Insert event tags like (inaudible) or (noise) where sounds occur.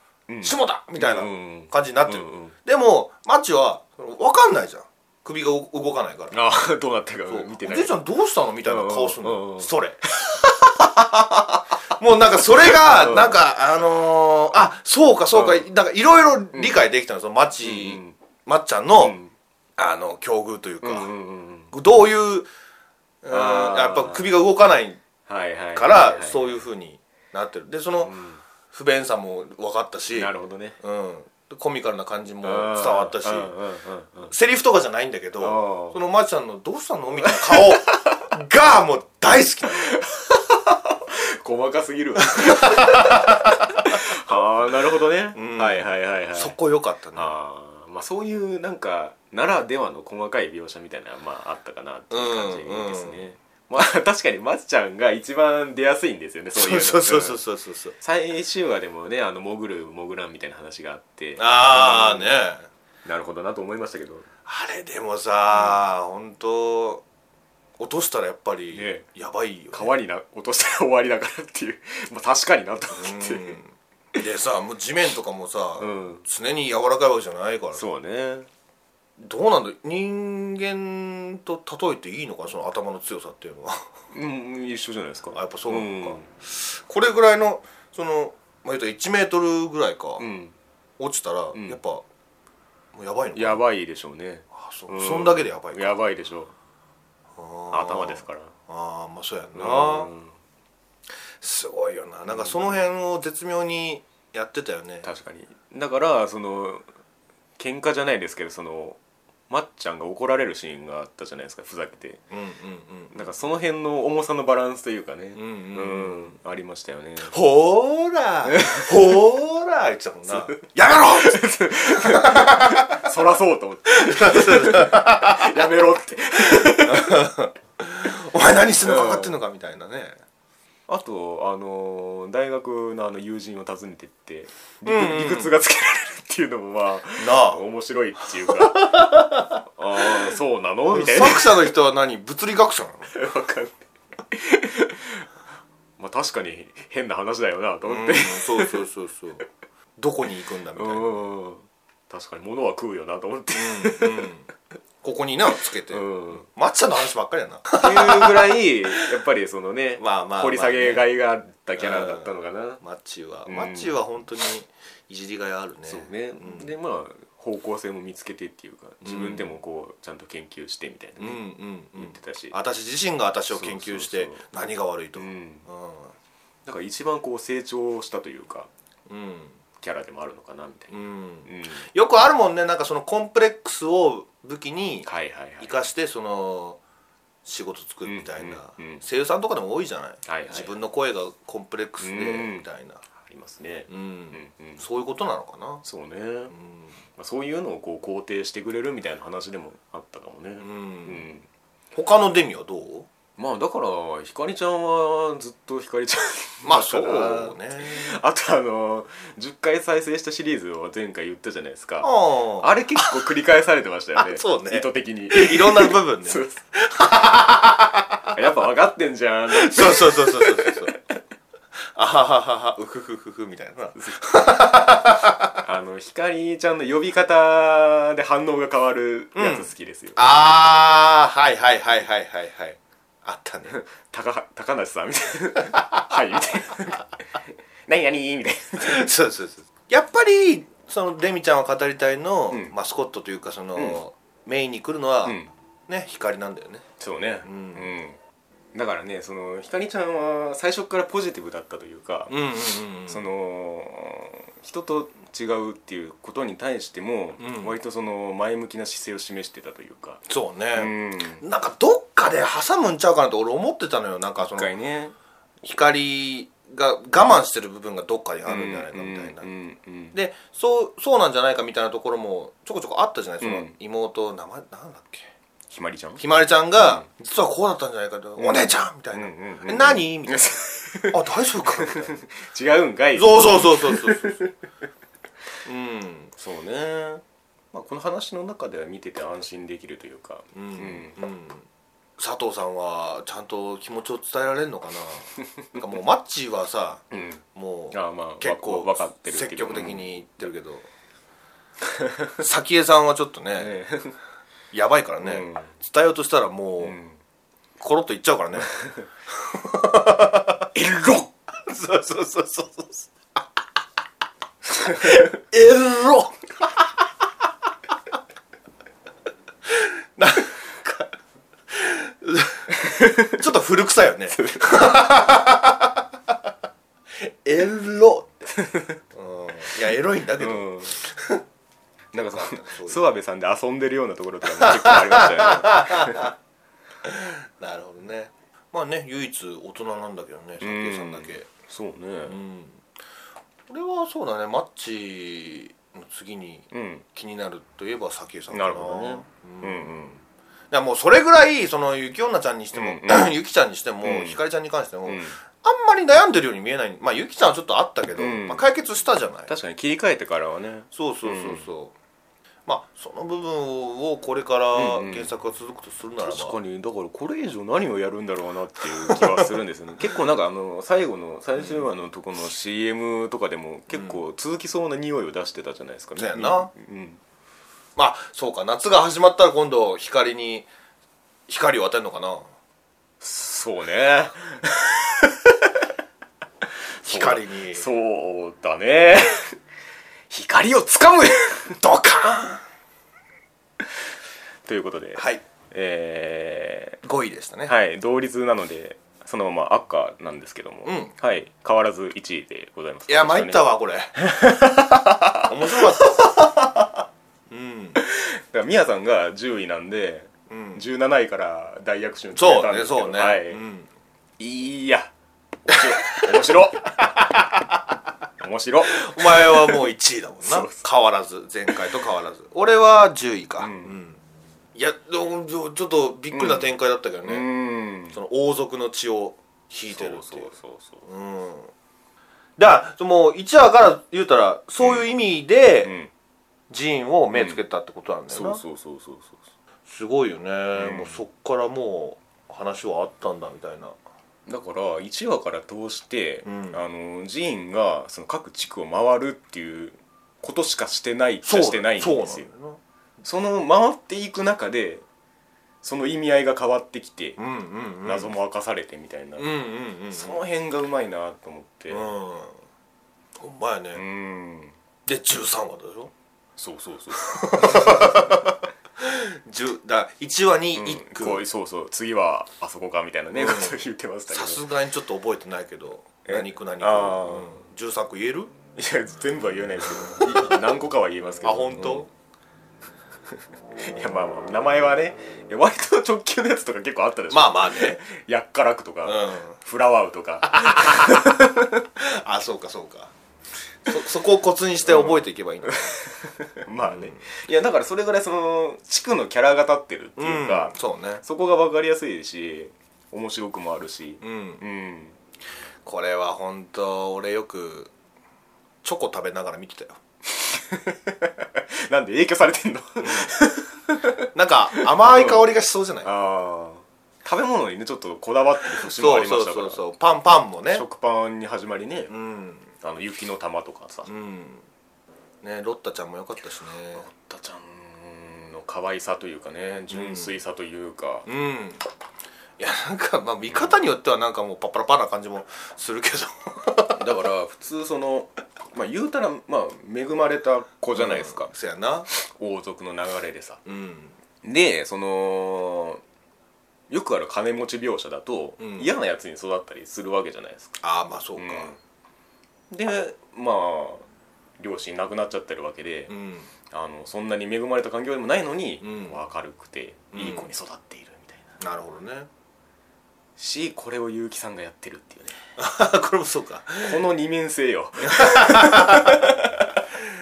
うん下だみたいなうん感じになってるうんうんでもマッチは分かんないじゃん首が動動かないからあーどうなったかそう見てなおいじいちゃんどうしたのみたいな顔するうんうんうのんそれ (laughs) もうなんかそれがうんなんかあのーあそうかそうかうなんかいろいろ理解できたのそのマチうんまっちゃんのんあの境遇といううんかうんうんうんどういううんあーやっぱ首が動かないはいはいからそうういうふうになってるでそのん不便さも分かったしなるほどねうんでコミカルな感じも伝わったしうんうんうんうんセリフとかじゃないんだけあどーそのまっちゃんの「どうしたの?」みたいな (laughs) 顔がもう大好きなの細かすぎ (laughs) るわはあなるほどね、うんはいはいはいはいそこ良かったねあーまあそういうなんかならではの細かい描写みたいなのはまああったかなっていう感じですね、うんうまあ確かにまずちゃんが一番出やすいんですよねそういうそうのそうそうそんうそうそうそう最終話でもねあの潜る潜らんみたいな話があってああねなるほどなと思いましたけどあれでもさ本当落としたらやっぱりねやばいよね川にな落としたら終わりだからっていう (laughs) まあ確かになと思って、うんでさもう地面とかもさうん常に柔らかいわけじゃないからそうねどうなんだ人間と例えていいのかなその頭の強さっていうのはうん一緒じゃないですかあやっぱそうなのかんこれぐらいのそのまあ言うたら1メートルぐらいかうん落ちたらんやっぱもうやばいのかやばいでしょうねあそううそんだけでやばいかやばいでしょうあー頭ですからああまあそうやんなうんすごいよななんかその辺を絶妙にやってたよね確かにだからその喧嘩じゃないですけどそのまっちゃんが怒られるシーンがあったじゃないですかふざけてうんうんうんなんかその辺の重さのバランスというかねうんうんうんありましたよねほー (laughs) らほーら言ってたもんなやめろそらそうと思ってやめろってお前何してんのか分かってんのかみたいなねあとあのー大学のあの友人を訪ねてって理,、うんうん理屈がつけられるっていうのもまなああ面白いっていうかああそうなのみたいな作者の人は何物理学者なの (laughs) わかんないまあ確かに変な話だよなと思っうてんそうそうそうそうどこに行くんだみたういな、うんん、確かに物は食うよなと思ってここになつけて、うんって抹茶の話ばっか (laughs) りやないうぐらいやっぱりそのねまあまあまあね掘り下げがいがあったキャラだったのかな、マッチーは、うんマッチーは本当にいじりがいあるねそうね、んでまあ方向性も見つけてっていうか自分でもこうちゃんと研究してみたいなうんね、うんうん言ってたし私自身が私を研究しそうてそうそ何が悪いとううんんだから一番こう成長したというかうんキャラでもあるのかなみたいうな、んうんよくあるもんねなんかそのコンプレックスを武器にはいはいはい生かしてその仕事作るみたいなうんうんうん声優さんとかでも多いじゃない、いはい自分の声がコンプレックスでうんみたいな、ありますね、うんうんうんそういうことなのかなそうね、うまあ、そういうのをこう肯定してくれるみたいな話でもあったかもね、ん、うんうん他のデミはどうまあだからひかりちゃんはずっとひかりちゃ (laughs) んまあそだからうねあとあの10回再生したシリーズを前回言ったじゃないですかああれ結構繰り返されてましたよねあそうね意図的に (laughs) あいろんな部分 (laughs) ねそうやっぱ分かってんじゃんそうそうそうそうそうそう。あはははは、うふふふふみたいな。あのひかりちゃんの呼び方で反応が変わるやつ好きですよ、ああ、はいはいはいはいはいはい。あったね。 (laughs) 高高梨さんみたいな「はい」みたいな何何みたいなそうそうそうやっぱりそのレミちゃんは語りたいの、うんマスコットというかその、メインに来るのは、うんね光なんだよねそうねうんうんだからねそのひかりちゃんは最初からポジティブだったというか、うんうんうんその人と違うっていうことに対しても、うん割とその前向きな姿勢を示してたというか、そううね、ん、一なんかどっかで挟むんちゃうかなと俺思ってたのよなんかその回ね光が我慢してる部分がどっかにあるんじゃないかみたいな、うんうんうんでそうそうなんじゃないかみたいなところもちょこちょこあったじゃないその、うん妹名前なんだっけひまりちゃんひまりちゃんが、実はこうだったんじゃないかと、お姉ちゃんみたいな、うんうんうんえ何みたいな (laughs) あ大丈夫かみたいな違うんかいそうそうそうそうそうそうそううんそうね、まあ、この話の中では見てて安心できるというか、うん、ううん佐藤さんはちゃんと気持ちを伝えられるのかななんかもうマッチーはさうんもうああまあ結構わわかってるけど積極的に言ってるけど (laughs) 早紀江さんはちょっとねねやばいからね、うん伝えようとしたらもう、うんコロッといっちゃう (laughs) からねエロそうそうそうそうそうエロなんかちょっと古臭いよねエロって、うん、いやエロいんだけうど、 (laughs) んなんかそそうの諏訪部さんで遊んでるようなところとかも結構ありましたよね (laughs) なるほどねまあね唯一大人なんだけどね佐藤さんだけ、そうねうんこれはそうだねマッチの次にうん、気になるといえば早紀江さんかななるほどねううんんいうんやもうそれぐらいその雪女ちゃんにしても、うんゆきちゃんにしても、うんひかりちゃんに関しても、うあんんまり悩んでるように見えないまあゆきちゃんはちょっとあったけど、うんまあ、解決したじゃない確かに切り替えてからはねそうそうそうそう、まあその部分をこれからうんうん原作が続くとするならば、確かにだからこれ以上何をやるんだろうなっていう気はするんです (laughs) よね結構なんかあの最後の最終話のとこの CM とかでも結構続きそうな匂いを出してたじゃないですかそうやなうんまあそうか夏が始まったら今度光に光を当てるのかなそうね光にそうだね (laughs) 光をつかむ (laughs) ドカーンということで、はいえ5位でしたねーはい同率なのでそのまま赤なんですけども、うんはい変わらず1位でございますいや参ったわわこ (laughs) れ面白かったうん、だからミヤさんが10位なんでうん、 17位から大躍進を遂げ (laughs) そたうんねですけどそうね、はいうん、いや面白い面白い面白いお前はもう1位だもん (laughs) なそう変わらず前回と変わらず俺は10位か、うんんいやでもちょちょっとびっくりな展開だったけどうね、んその王族の血を引いてそうるってそいううそうそううんだからその1話から言うたらそういう意味で、うんジーンを目つけたってことなんだよな、そうそうそうそうそうすごいよね、んもうそっからもう話はあったんだみたいなだから1話から通して、うんあのジーンがその各地区を回るっていうことしかしてないっちゃしてないんですよそそうなんだよの回っていく中でその意味合いが変わってきて、なうんうんうん謎も明かされてみたいな、うんうんうんその辺がうまいなと思ってうんほんまやね、うんで13話だよそうそうそう10だ1話に一1個、句、うそうそう次はあそこかみたいなね、うんこと言ってましたけどさすがにちょっと覚えてないけどえ何句何句、あーうん、13句言えるいや全部は言えないですけどい何個かは言えますけあど本当、うんいやまあまあ名前はねいや割と直球のやつとか結構あったでしょまあまあねやっからくとうか、んフラワーと (laughs) かあそうかそうかそそこをコツにして覚えていけばいいんだ、まあねいやだからそれぐらいその地区のキャラが立ってるっていうか、そうねそこが分かりやすいし面白くもあるしうんうんこれは本当俺よくチョコ食べながら見てたよなんで影響されてんのなんか甘い香りがしそうじゃない、ああ食べ物にねちょっとこだわってる節もあそうりまそしうたかそらうそうパンパンもね食パンに始まりね、うんあの雪の玉とかさ、うんねロッタちゃんも良かったしねたちゃんの可愛さというかね純粋さというか、うんいやなんかまあ見方によってはなんかもうパッパラパーな感じもするけどだから普通そのまあ言うたらまあ恵まれた子じゃないですか (laughs) うん、そやな王族の流れでさうんでそのよくある金持ち描写だと、うん嫌なやつに育ったりするわけじゃないですか、ああまあそうかうんでまあ両親亡くなっちゃってるわけで、うんあのそんなに恵まれた環境でもないのに、うん明るくていい子に育っているみたいな、なるほどね (laughs) しこれを結城さんがやってるっていうねこれもそうか (laughs) この二面性よ